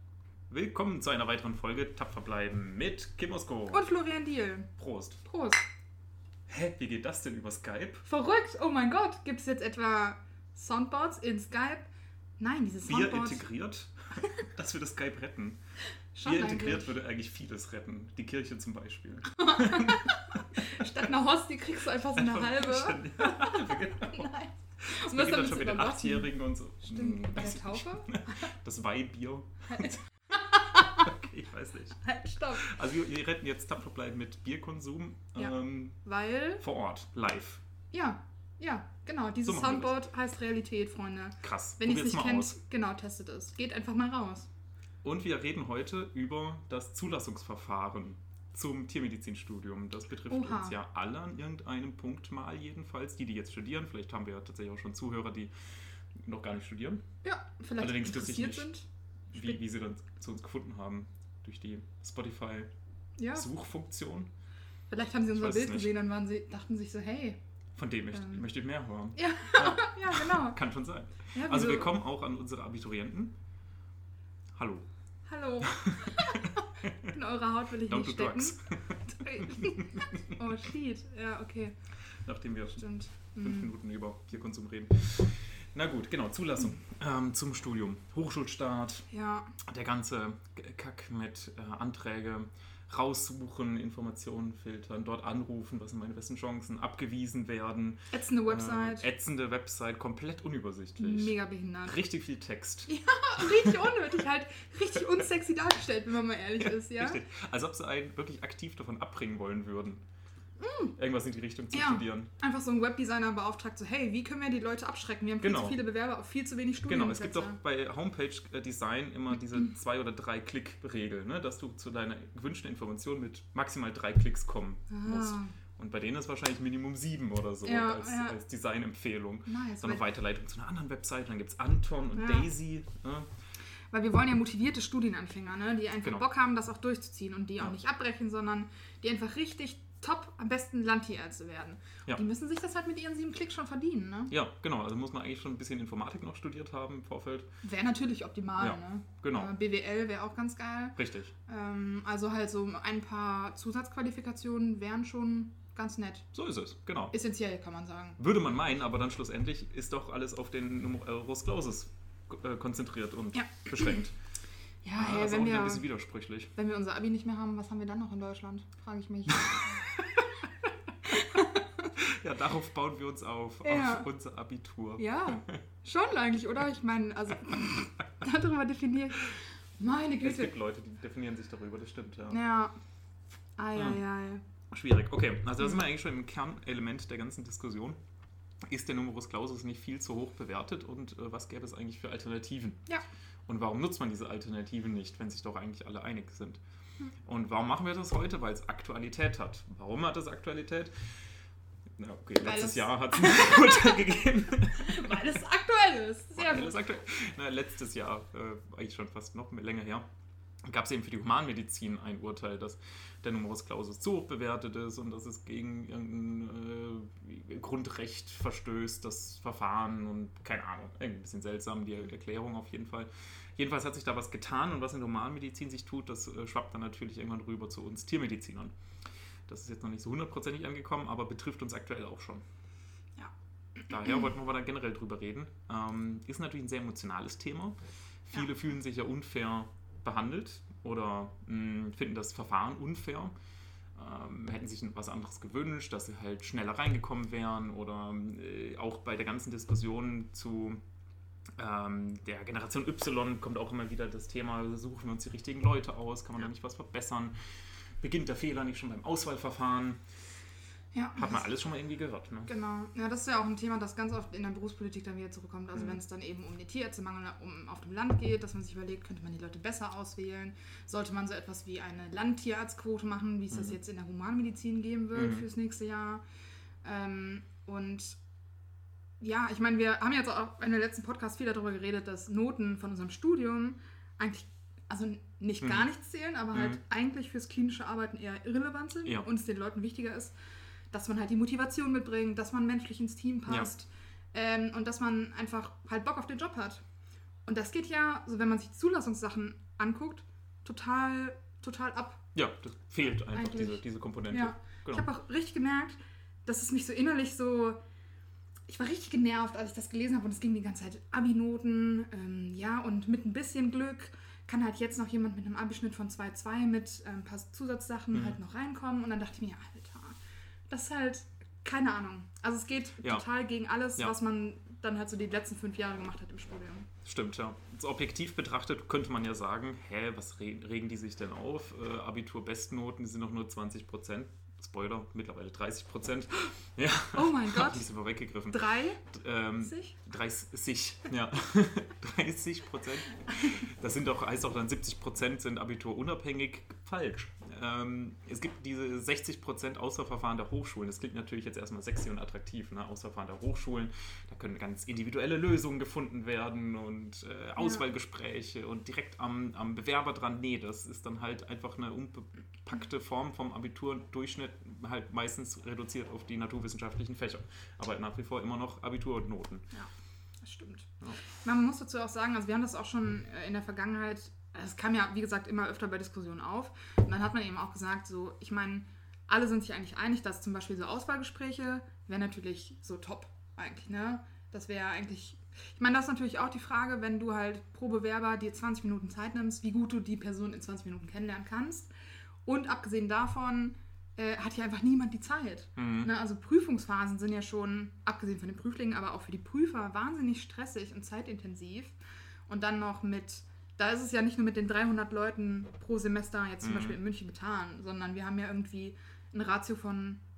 Willkommen zu einer weiteren Folge Tapfer bleiben mit Kim Osko. Und Florian Diel. Prost. Prost. Hä, wie geht das denn über Skype? Verrückt. Oh mein Gott. Gibt es jetzt etwa Soundboards in Skype? Nein, diese Wir Soundboards. integriert, dass wir das Skype retten. Schon Wir integriert eigentlich. würde eigentlich vieles retten. Die Kirche zum Beispiel. Statt einer Hostie kriegst du einfach so eine halbe. Ja, halbe, genau. Nein. Das beginnt dann schon mit den? Achtjährigen und so. Stimmt, Hm, bei der. Taufe? Das Weihbier. Halt, Okay, ich weiß nicht. halt, stopp. Also wir, wir retten jetzt tapfer bleiben mit Bierkonsum Ja. ähm, Weil, vor Ort, live. ja, ja, genau. Dieses So Soundboard heißt Realität, Freunde. Krass. Wenn ihr es nicht kennt, aus. genau, testet es. Geht einfach mal raus. Und wir reden heute über das Zulassungsverfahren zum Tiermedizinstudium. Das betrifft Oha. uns ja alle an irgendeinem Punkt mal jedenfalls. Die, die jetzt studieren, vielleicht haben wir ja tatsächlich auch schon Zuhörer, die noch gar nicht studieren. Ja, vielleicht Allerdings interessiert nicht. sind. Wie, wie sie dann zu uns gefunden haben. Durch die Ja, Spotify-Suchfunktion. vielleicht haben sie unser Bild gesehen und waren sie, dachten sich so, hey, Von dem möchte, Ähm. möchte ich mehr hören. ja, Ja, ja, genau. kann schon sein. Ja, Also willkommen auch an unsere Abiturienten. Hallo. Hallo. In eure Haut will ich Don't nicht do stecken. drugs. oh, shit. Ja, okay. Nachdem wir Stimmt. fünf Hm. Minuten über Bierkonsum reden. Na gut, genau, Zulassung ähm, zum Studium. Hochschulstart, Ja, der ganze Kack mit äh, Anträge raussuchen, Informationen filtern, dort anrufen, was sind meine besten Chancen, abgewiesen werden. ätzende Website. Äh, ätzende Website, komplett unübersichtlich. Mega behindert. Richtig viel Text. Richtig unnötig, halt richtig unsexy dargestellt, wenn man mal ehrlich ist, ja? Richtig. Als ob sie einen wirklich aktiv davon abbringen wollen würden. Irgendwas in die Richtung zu Mm. Ja. studieren. Einfach so ein Webdesigner beauftragt, so, hey, wie können wir die Leute abschrecken? Wir haben viel Genau. zu viele Bewerber auf viel zu wenig Genau, es gibt doch bei Homepage-Design immer diese zwei- oder drei Klick-Regel, ne? dass du zu deiner gewünschten Information mit maximal drei Klicks kommen musst. Ah, Und bei denen ist wahrscheinlich Minimum sieben oder so Ja, als, ja. als Designempfehlung. nice. So eine Weiterleitung zu einer anderen Website, dann gibt es Anton und Ja. Daisy. Ne? weil wir wollen ja motivierte Studienanfänger, ne? die einfach Genau. Bock haben, das auch durchzuziehen und die auch nicht abbrechen, sondern die einfach richtig top, am besten Landtierärzte werden. Ja. Die müssen sich das halt mit ihren sieben Klicks schon verdienen. Ne? Ja, genau. Also muss man eigentlich schon ein bisschen Informatik noch studiert haben im Vorfeld. Wäre natürlich optimal. Ja, ne? genau. Äh, BWL wäre auch ganz geil. Richtig. Ähm, also halt so ein paar Zusatzqualifikationen wären schon ganz nett. So ist es, genau. Essentiell, kann man sagen. Würde man meinen, aber dann schlussendlich ist doch alles auf den Numerus Clausus äh, konzentriert und Ja. beschränkt. Ja, Ah, hey, das ist auch wenn, wieder ein wir, bisschen widersprüchlich. wenn wir unser Abi nicht mehr haben, was haben wir dann noch in Deutschland? Frage ich mich. Ja, darauf bauen wir uns auf, Ja. auf unser Abitur. ja, schon eigentlich, oder? Ich meine, also darüber definiere ich. Meine Es Güte. gibt Leute, die definieren sich darüber, das stimmt, ja. Ja. Ei, ei, ei. Schwierig. Okay, also da sind wir eigentlich schon im Kernelement der ganzen Diskussion. Ist der Numerus Clausus nicht viel zu hoch bewertet und äh, was gäbe es eigentlich für Alternativen? Ja. Und warum nutzt man diese Alternativen nicht, wenn sich doch eigentlich alle einig sind? Und warum machen wir das heute? Weil es Aktualität hat. Warum hat es Aktualität? Na, okay, Weil letztes es- Jahr hat es einen runtergegeben. Weil es aktuell ist. Sehr Weil gut. es aktuell, na, letztes Jahr, äh, eigentlich schon fast noch länger her, gab es eben für die Humanmedizin ein Urteil, dass der Numerus Clausus zu hoch bewertet ist und dass es gegen irgendein äh, Grundrecht verstößt, das Verfahren und keine Ahnung, irgendwie ein bisschen seltsam, die Erklärung auf jeden Fall. Jedenfalls hat sich da was getan und was in der Humanmedizin sich tut, das äh, schwappt dann natürlich irgendwann rüber zu uns Tiermedizinern. Das ist jetzt noch nicht so hundertprozentig angekommen, aber betrifft uns aktuell auch schon. Ja. Daher wollten wir da generell drüber reden. Ähm, ist natürlich ein sehr emotionales Thema. Viele Ja. fühlen sich ja unfair behandelt oder mh, finden das Verfahren unfair. Ähm, hätten sich was anderes gewünscht, dass sie halt schneller reingekommen wären oder äh, auch bei der ganzen Diskussion zu ähm, der Generation Y kommt auch immer wieder das Thema, suchen wir uns die richtigen Leute aus, kann man Ja. da nicht was verbessern? Beginnt der Fehler nicht schon beim Auswahlverfahren? Ja, Hat man das- alles schon mal irgendwie gehört. Ne? Genau. Ja, das ist ja auch ein Thema, das ganz oft in der Berufspolitik dann wieder zurückkommt. Also Mhm. wenn es dann eben um den Tierärztemangel um, auf dem Land geht, dass man sich überlegt, könnte man die Leute besser auswählen? Sollte man so etwas wie eine Landtierarztquote machen, wie es das Mhm. jetzt in der Humanmedizin geben wird Mhm. fürs nächste Jahr? Ähm, und ja, ich meine, wir haben jetzt auch in der letzten Podcast viel darüber geredet, dass Noten von unserem Studium eigentlich, also nicht Mhm. gar nichts zählen, aber halt Mhm. eigentlich fürs klinische Arbeiten eher irrelevant sind Ja. und es den Leuten wichtiger ist, dass man halt die Motivation mitbringt, dass man menschlich ins Team passt ähm, und dass man einfach halt Bock auf den Job hat. Und das geht ja, so wenn man sich Zulassungssachen anguckt, total, total ab. Ja, das fehlt einfach, Eigentlich. diese, diese Komponente. Ja. Genau. Ich habe auch richtig gemerkt, dass es mich so innerlich so. Ich war richtig genervt, als ich das gelesen habe und es ging die ganze Zeit Abi-Noten. Ähm, ja, und mit ein bisschen Glück kann halt jetzt noch jemand mit einem Abischnitt von 2,2 mit ähm, ein paar Zusatzsachen Mhm. halt noch reinkommen. Und dann dachte ich mir, Alter, das ist halt keine Ahnung. Also es geht Ja. total gegen alles, Ja. was man dann halt so die letzten fünf Jahre gemacht hat im Studium. Stimmt, ja. So objektiv betrachtet könnte man ja sagen, hä, was re regen die sich denn auf? Äh, Abitur-Bestnoten, die sind doch nur 20 Prozent. Spoiler, mittlerweile 30 Prozent. Ja, Oh mein Gott. ein bisschen vorweggegriffen. Drei? Ähm, Sich? 30, ja. 30 Prozent. Das sind doch, heißt auch dann 70 Prozent sind abiturunabhängig. Falsch. Ähm, es gibt diese 60 Prozent Auswahlverfahren der Hochschulen. Das klingt natürlich jetzt erstmal sexy und attraktiv. Ne? Auswahlverfahren der Hochschulen. Da können ganz individuelle Lösungen gefunden werden und äh, Auswahlgespräche und direkt am, am Bewerber dran. Nee, das ist dann halt einfach eine unbepackte Form vom Abiturdurchschnitt, halt meistens reduziert auf die naturwissenschaftlichen Fächer. Aber nach wie vor immer noch Abiturnoten. Ja, das stimmt. Ja. Man muss dazu auch sagen, also wir haben das auch schon äh, in der Vergangenheit, es kam ja, wie gesagt, immer öfter bei Diskussionen auf. Und dann hat man eben auch gesagt, so, ich meine, alle sind sich eigentlich einig, dass zum Beispiel so Auswahlgespräche wäre natürlich so top eigentlich, ne? Das wäre eigentlich. Ich meine, das ist natürlich auch die Frage, wenn du halt pro Bewerber dir 20 Minuten Zeit nimmst, wie gut du die Person in 20 Minuten kennenlernen kannst. Und abgesehen davon äh, hat ja einfach niemand die Zeit. Mhm. Ne, also Prüfungsphasen sind ja schon, abgesehen von den Prüflingen, aber auch für die Prüfer wahnsinnig stressig und zeitintensiv. Und dann noch mit, da ist es ja nicht nur mit den 300 Leuten pro Semester jetzt zum Mhm. Beispiel in München getan, sondern wir haben ja irgendwie ein Ratio von